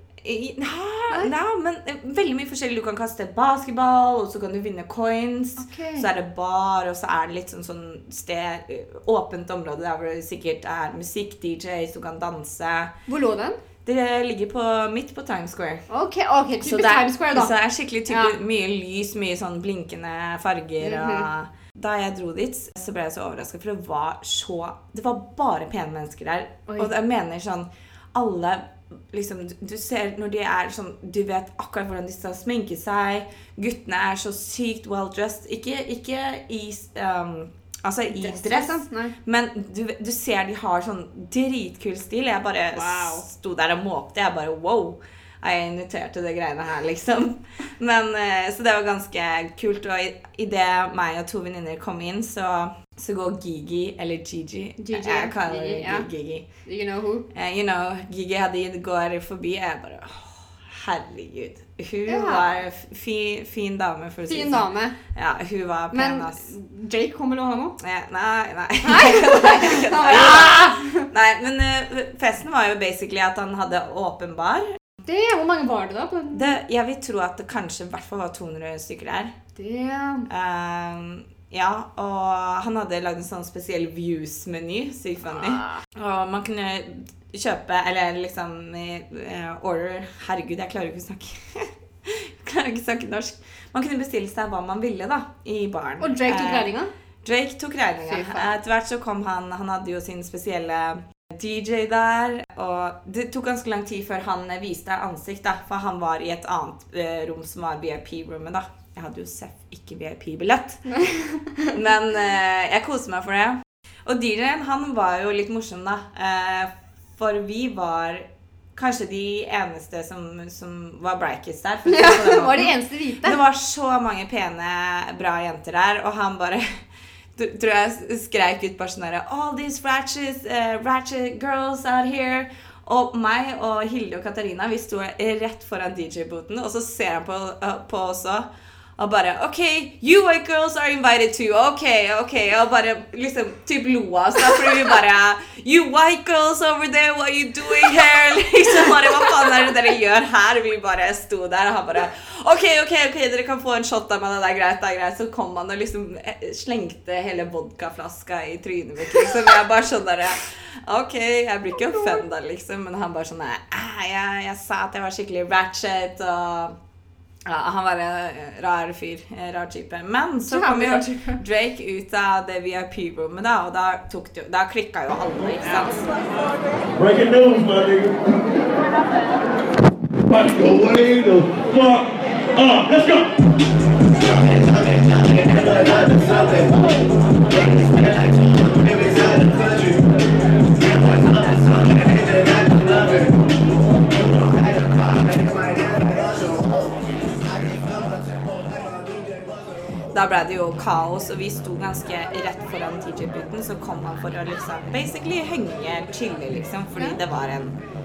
i- Nei, nei, men eh, veldig mye forskjellig. Du kan kaste basketball, og så kan du vinne coins. Ok. Så er det bar, og så er det litt sånn, sånn sted, eh, åpent område der hvor det sikkert er musikk, DJs, du kan danse. Hvor lå den? Det ligger på, midt på Times Square. Ok, ok, Så typisk det er, Times Square, så da. det er skikkelig typisk, mye lys, mye sånn blinkende farger. Mhm. og da jeg dro dit, så ble jeg så overraska, for det var så Det var bare pene mennesker der. Oi. Og jeg mener sånn Alle liksom du- Du ser når de er sånn Du vet akkurat hvordan de skal sminke seg. Guttene er så sykt well dressed. Ikke, ikke i um, Altså i dress, liksom. Nei. men du, du ser de har sånn dritkul stil. Jeg bare Wow. sto der og måpte. Jeg bare wow. Jeg er invitert til det greiene her, liksom. Men, eh, så det var ganske kult. Og idet meg og to venninner kom inn, så, så går Gigi, eller Gigi Gigi, Jeg kaller Gigi, henne ja. Gigi. You know who? Eh, you know, Gigi Hadid går forbi, og jeg bare åh, herregud. Hun Ja. var en f- fin, fin dame, for å si Fin det sånn. dame. Ja, hun var pen, Men ass. Jake kommer nå, han òg. Nei, nei. nei. Ah! Nei, men eh, festen var jo basically at han hadde åpen bar. Det, hvor mange var det da? På den? Det, jeg vil tro at det kanskje i hvert fall var 200 stykker der. Damn. Ehm, ja, og han hadde lagd en sånn spesiell views-meny, sykt funny. Og man kunne kjøpe, eller liksom eh, order Herregud, jeg klarer jo ikke å snakke. Jeg klarer ikke å snakke norsk. Man kunne bestille seg hva man ville, da, i baren. Og Drake tok Eh, regninga? Drake tok regninga. Fy faen. Etter hvert så kom han Han hadde jo sin spesielle DJ der. Og det tok ganske lang tid før han eh, viste ansikt, da. For han var i et annet eh, rom som var VIP-rommet, da. Jeg hadde jo seff ikke VIP-billett. Men eh, jeg koste meg for det. Og DJ-en, han var jo litt morsom, da. Eh, for vi var kanskje de eneste som, som var breakest der. for å si det på den måten. Var de eneste hvite? Det var så mange pene, bra jenter der, og han bare tr- Tror jeg skreik ut bare sånn derre All these ratchet, eh, ratchet girls out here. Og meg og Hilde og Katarina vi sto rett foran DJ-boten, og så ser han på, eh, på oss også. Og bare OK, you white girls are invited too. OK, OK. Og bare liksom typ lo av oss. da, Fordi vi bare You white girls over there, what are you doing here? Liksom bare Hva faen er det dere gjør her? Og vi bare sto der, og han bare OK, OK, ok, dere kan få en shot av meg. Det er greit, det er greit. Så kom han og liksom eh, slengte hele vodkaflaska i trynet mitt, liksom. Jeg bare sånn derre OK, jeg blir ikke offenda, liksom, men han bare sånn eh, jeg, jeg sa at jeg var skikkelig ratchet, og ja, han var en eh, rar fyr. En rar type. Men så kom Jævlig jo rar type. Drake ut av det VIP-rommet, da, og da, tok det, jo- da klikka jo alle, ikke sant? Breaking news, my nigga. About to way the fuck up. Let's go. Da ble det jo kaos, og vi sto ganske rett foran TJ-booten, så kom han for å liksom basically henge, chille, liksom, fordi det var en